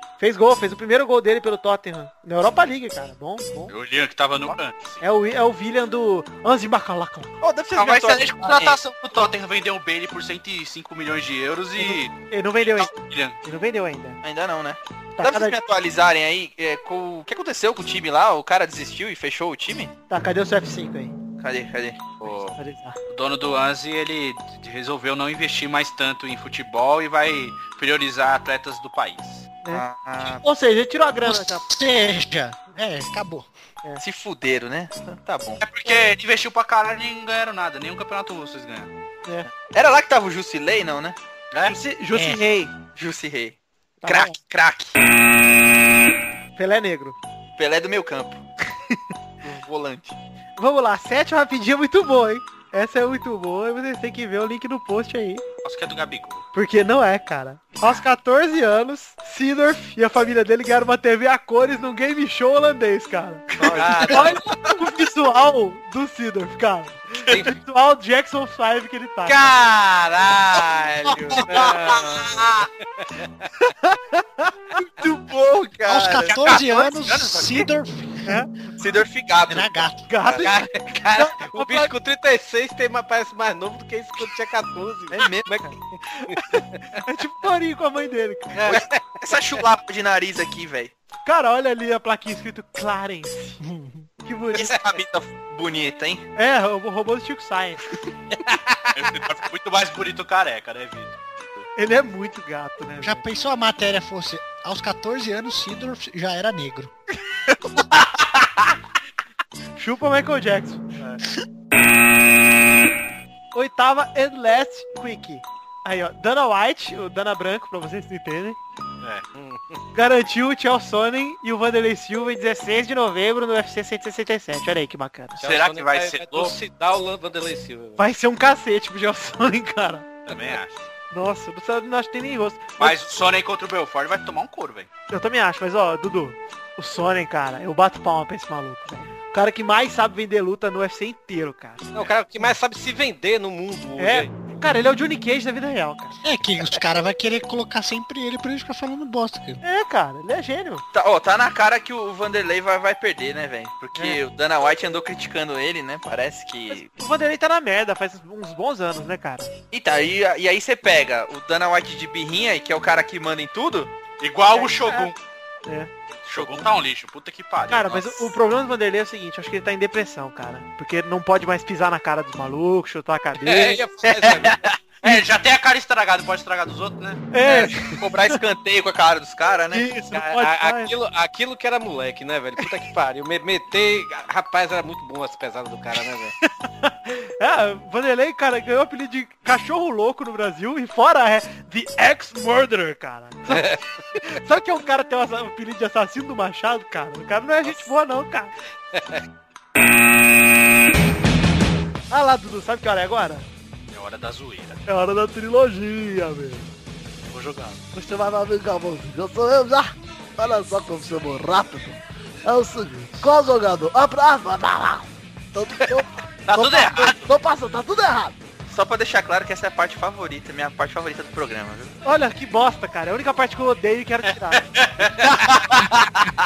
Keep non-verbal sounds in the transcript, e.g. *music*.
Fez gol, fez o primeiro gol dele pelo Tottenham. Na Europa League, cara. Bom, bom. Eu li que tava no canto. assim. É o, é o William do Anzi Macalacan. Ó, deve ser É uma excelente tá- contratação pro Tottenham vender o Bailey por 105 milhões de euros e... Ele não vendeu ainda. William. Ele não vendeu ainda. Ainda não, né? Dá pra Tá cada- vocês me atualizarem aí? é, com- O que aconteceu com o time lá? O cara desistiu e fechou o time? Tá, cadê o seu F5 aí? Cadê? Cadê? O Cadê? Ah, o dono do Anzi, ele d- resolveu não investir mais tanto em futebol e vai priorizar atletas do país. Ah, Ou seja, ele tirou a Ou grana. tá? seja, é, acabou. ah, se fuderam, né? Tá bom. É porque ele investiu pra caralho e não ganharam nada. Nenhum campeonato russo eles ganharam. Era lá que tava o Jusilei, não, né? Jussi Jussi É. Rei. Jusilei. Tá craque, craque. bom. Pelé Negro. Pelé do meio *laughs* campo. Um o volante. Vamos lá, sete rapidinha muito boa, hein? Essa é muito boa e vocês têm que ver o link no post aí. Nossa, que é do Gabigol. Porque não é, cara. Aos 14 anos, Sidorf e a família dele ganharam uma TV a cores num game show holandês, cara. Ah, Ah, *laughs* Olha o visual do Sidorf, cara. O visual Jackson 5 que ele tá. Caralho! Muito bom, Ah, Aos é. cara. 14 anos, Sidor Sidorf Gabi. era gato. Gato, Cara, o bicho com 36 tem, mais- parece mais novo do que isso quando tinha 14. velho. É mesmo. Como é que- é tipo Torinho com a mãe dele. cara. Essa chulapa de nariz aqui, velho. Cara, olha ali a plaquinha escrito Clarence. Que *laughs* bonito. Essa camisa bonita, hein? É, o robô do Chico Science. tá Muito mais bonito careca, né, Vitor? Ele é muito gato, né? Já pensou a matéria fosse aos 14 anos, Sidor já era negro. Chupa Michael Jackson. É. Oitava and last quick. Aí, ó. Dana White, o Dana Branco, pra vocês não entenderem. É. Garantiu o Tchel Sonnen e o Vanderlei Silva em 16 de novembro no UFC 167. Olha aí que bacana. Será que vai ser louco? trucidar o Lan- Vanderlei Silva. velho. Vai ser um cacete pro Tchel Sonnen, cara. Também acho. Nossa, não, sabe- não acho que tem nem rosto. Mas, Mas o Sony contra o Belfort vai tomar um couro, velho. eu também acho, mas ó, Dudu, o Sonnen, cara, eu bato palma pra esse maluco, velho. O cara que mais sabe vender luta no UFC inteiro, cara. Não, o cara que mais sabe se vender no mundo hoje. É, hein? cara, ele é o Johnny Cage da vida real, cara. É que os caras vão querer colocar sempre ele pra ele ficar falando bosta, cara. É, cara, ele é gênio. Tá, ó, tá na cara que o Vanderlei vai, vai perder, né, velho? Porque o Dana White andou criticando ele, né? Parece que. O Vanderlei tá na merda faz uns bons anos, né, cara? E, tá, e, e aí você pega o Dana White de birrinha, que é o cara que manda em tudo. Igual o Shogun. É. Shogun tá um lixo, puta que pariu. Cara, mas Nossa. o, o problema do Vanderlei é o seguinte, acho que ele tá em depressão, cara. Porque não pode mais pisar na cara dos malucos, chutar a É, cadeira. ia falar isso agora. É, já tem a cara estragada, pode estragar dos outros, né? É, Cobrar escanteio com a cara dos caras, né? isso, não A- pode É, a- mais. aquilo, aquilo que era moleque, né, velho? Puta que pariu. Me meter. Rapaz, era muito bom as pesadas do cara, né, velho? É, o Vanderlei, cara, ganhou o apelido de cachorro louco no Brasil e fora é The Ex-Murderer, cara. Só, só que é um cara que tem o assa- o apelido de assassino do Machado, cara. O cara não é gente boa não, cara. ah lá, Dudu, sabe que hora é agora? É hora da zoeira. É hora da trilogia, velho. Vou jogar. Você vai lá brincar, mãozinho. Eu sou eu já. Olha só como chamou rápido. É o seguinte, qual jogador? Ah, pra... ah, blá, blá, blá. Tô, tô, Tá tudo errado. tô passando, tá tudo errado. Só pra deixar claro que essa é a parte favorita, minha parte favorita do programa, viu? Olha, que bosta, cara. É a única parte que eu odeio e quero *laughs* tirar.